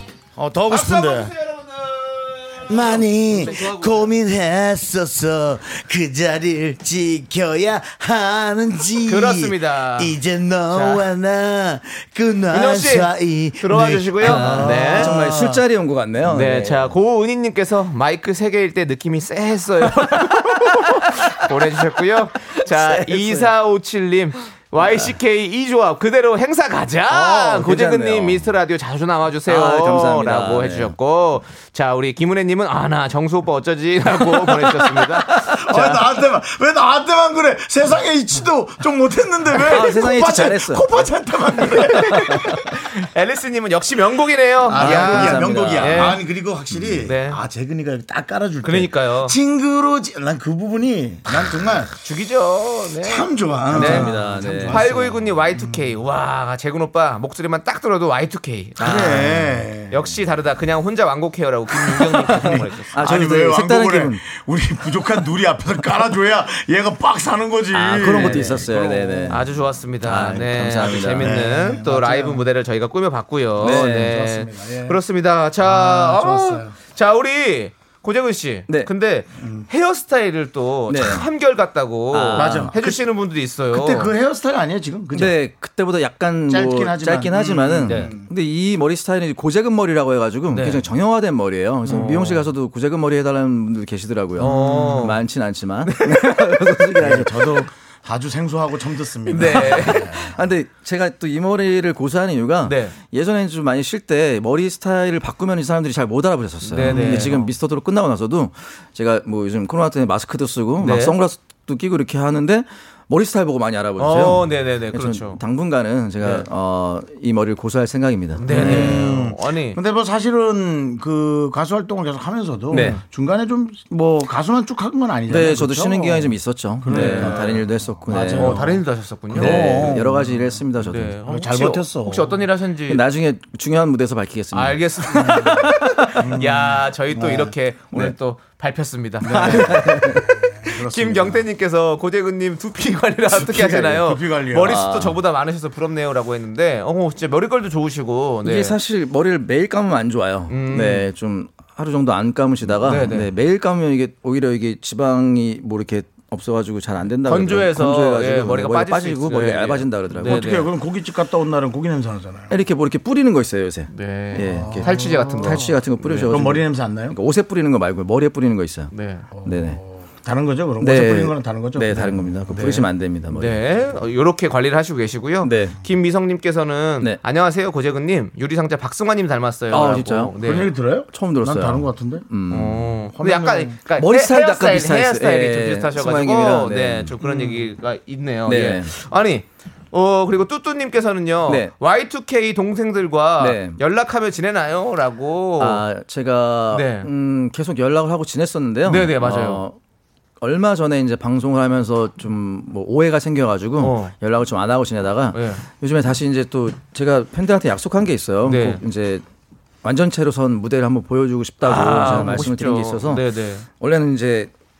더 하고 싶은데 어, 많이 고민했었어 그 자리를 지켜야 하는지 그렇습니다. 이제 너와 나 끝난 민영 씨, 사이 아, 들어와 주시고요. 네. 정말 술자리 온 것 어, 같네요. 네, 자, 고은희님께서 마이크 3개일 때 느낌이 쎄했어요. 보내주셨고요. 자, 2457님. YCK 2조합 그대로 행사 가자. 네. 어, 고재근님 괜찮네요. 미스터 라디오 자주 나와주세요. 아, 감사합니다. 라고 네. 해주셨고, 자 우리 김은혜님은 아나 정수 오빠 어쩌지라고 보내주셨습니다. 아, 왜 나한테만 왜 나한테만 그래 세상에 이치도 좀 못했는데 왜 아, 세상에 이치 잘했어. 코파찬테만 그래 앨리스님은 역시 명곡이네요. 아, 야. 명곡이야, 감사합니다. 명곡이야. 예. 아니, 그리고 확실히, 아, 재근이가 딱 깔아줄 때. 그러니까요. 징그러, 난 그 부분이, 난 정말. 죽이죠. 네. 참 좋아. 감사합니다. 참 네. 좋았어. 8929님 Y2K. 와, 재근 오빠 목소리만 딱 들어도 Y2K. 아, 그래. 역시 다르다. 그냥 혼자 완곡해요라고 김윤경님 아, 저는 왜그 왕복을 해? 우리 부족한 누리 앞에서 깔아줘야 얘가 빡 사는 거지. 아, 있었어요. 네네. 아주 좋았습니다. 아, 네, 감사합니다. 아주 재밌는 네, 또 라이브 무대를 저희가 꾸며봤고요. 네, 좋았습니다. 예. 그렇습니다. 자, 아, 어, 좋았어요. 자 우리 고재근 씨. 근데 헤어스타일을 또 네. 참 한결 같다고 아, 맞아. 해주시는 분들이 있어요. 그때 그 헤어스타일 아니에요, 지금? 그죠? 근데 그때보다 약간 뭐 짧긴 짧긴, 하지만. 하지만. 짧긴 하지만 음, 은 네. 근데 이 머리 스타일이 고재근 머리라고 해가지고 굉장히 정형화된 머리예요. 그래서 미용실 가서도 고재근 머리 해달라는 분들 계시더라고요. 어. 많진 않지만. 저도 아주 생소하고 처음 듣습니다. 아, 근데 제가 또 이 머리를 고수하는 이유가 네. 예전에 좀 많이 쉴 때 머리 스타일을 바꾸면 이 사람들이 잘 못 알아보셨어요. 네네. 근데 지금 미스터드로 끝나고 나서도 제가 뭐 요즘 코로나 때문에 마스크도 쓰고 네. 막 선글라스도 끼고 이렇게 하는데 머리 스타일 보고 많이 알아보세요. 예, 어, 네네네. 그렇죠. 네. 당분간은 제가 어, 이 머리를 고수할 생각입니다. 네네. 아니. 근데 뭐 사실은 그 가수 활동을 계속 하면서도 네. 중간에 좀 뭐 가수만 쭉 한 건 아니잖아요. 네, 저도 그렇죠? 쉬는 기간이 좀 있었죠. 네, 그러니까. 다른 일도 했었고. 네. 어, 다른 일도 하셨었군요. 어. 네, 여러 가지 일을 했습니다, 저도. 네. 어, 잘 혹시- 버텼어. 혹시 어떤 일 하셨는지 나중에 중요한 무대에서 밝히겠습니다. 음. 알겠습니다. 야, 저희 또 이렇게 오늘 또 밟혔습니다. 김경태님께서 고재근님 두피 관리를 두피 어떻게 하시나요? 관리, 두피 관리요. 머리숱도 아. 저보다 많으셔서 부럽네요라고 했는데, 어, 진짜 머리결도 좋으시고. 네. 음. 이게 사실 머리를 매일 감으면 안 좋아요. 네, 좀 하루 정도 안 감으시다가 네네. 네, 매일 감으면 이게 오히려 이게 지방이 뭐 이렇게 없어가지고 잘 안 된다. 건조해서, 예, 머리가 빠질 수 빠지고 있어요. 머리가 예. 얇아진다 그러더라고요. 어떻게 해요? 그럼 고깃집 갔다 온 날은 고기 냄새 나잖아요. 이렇게 뭐 이렇게 뿌리는 거 있어요 요새. 네. 예, 이렇게 탈취제 같은 거. 네. 탈취 같은 거 뿌려줘. 그럼 머리 냄새 안 나요? 그러니까 옷에 뿌리는 거 말고 머리에 뿌리는 거 있어요. 네. 네네. 다른 거죠? 그럼 네. 꽃에 뿌리는 거랑 다른 거죠? 네, 다른 겁니다. 그거 뿌리시면 안 됩니다. 머리. 네, 이렇게 관리를 하시고 계시고요. 김미성님께서는 안녕하세요 고재근님 유리상자 박승환님 닮았어요. 아, 라고. 진짜요? 네. 그런 얘기 들어요? 처음 들었어요. 난 다른 것 같은데? 어, 화면은- 근데 약간 그러니까 머리 스타일도 약간 헤어스타일, 비슷했어요. 헤어스타일이 예, 좀 예. 비슷하셔가지고 수만경이랑, 네, 네. 좀 그런 얘기가 있네요. 네. 예. 아니. 어 그리고 뚜뚜님께서는요 네. Y2K 동생들과 네. 연락하며 지내나요?라고 아, 제가 어. 네. 음, 계속 연락을 하고 지냈었는데요. 네, 네, 맞아요. 어, 얼마 전에 이제 방송을 하면서 좀 뭐 오해가 생겨가지고 어. 연락을 좀 안 하고 지내다가 네. 요즘에 다시 이제 또 제가 팬들한테 약속한 게 있어요. 네. 꼭 이제 완전체로 선 무대를 한번 보여주고 싶다고 아, 제가 보고 말씀을 드린 게 싶죠. 있어서 네, 네. 원래는 이제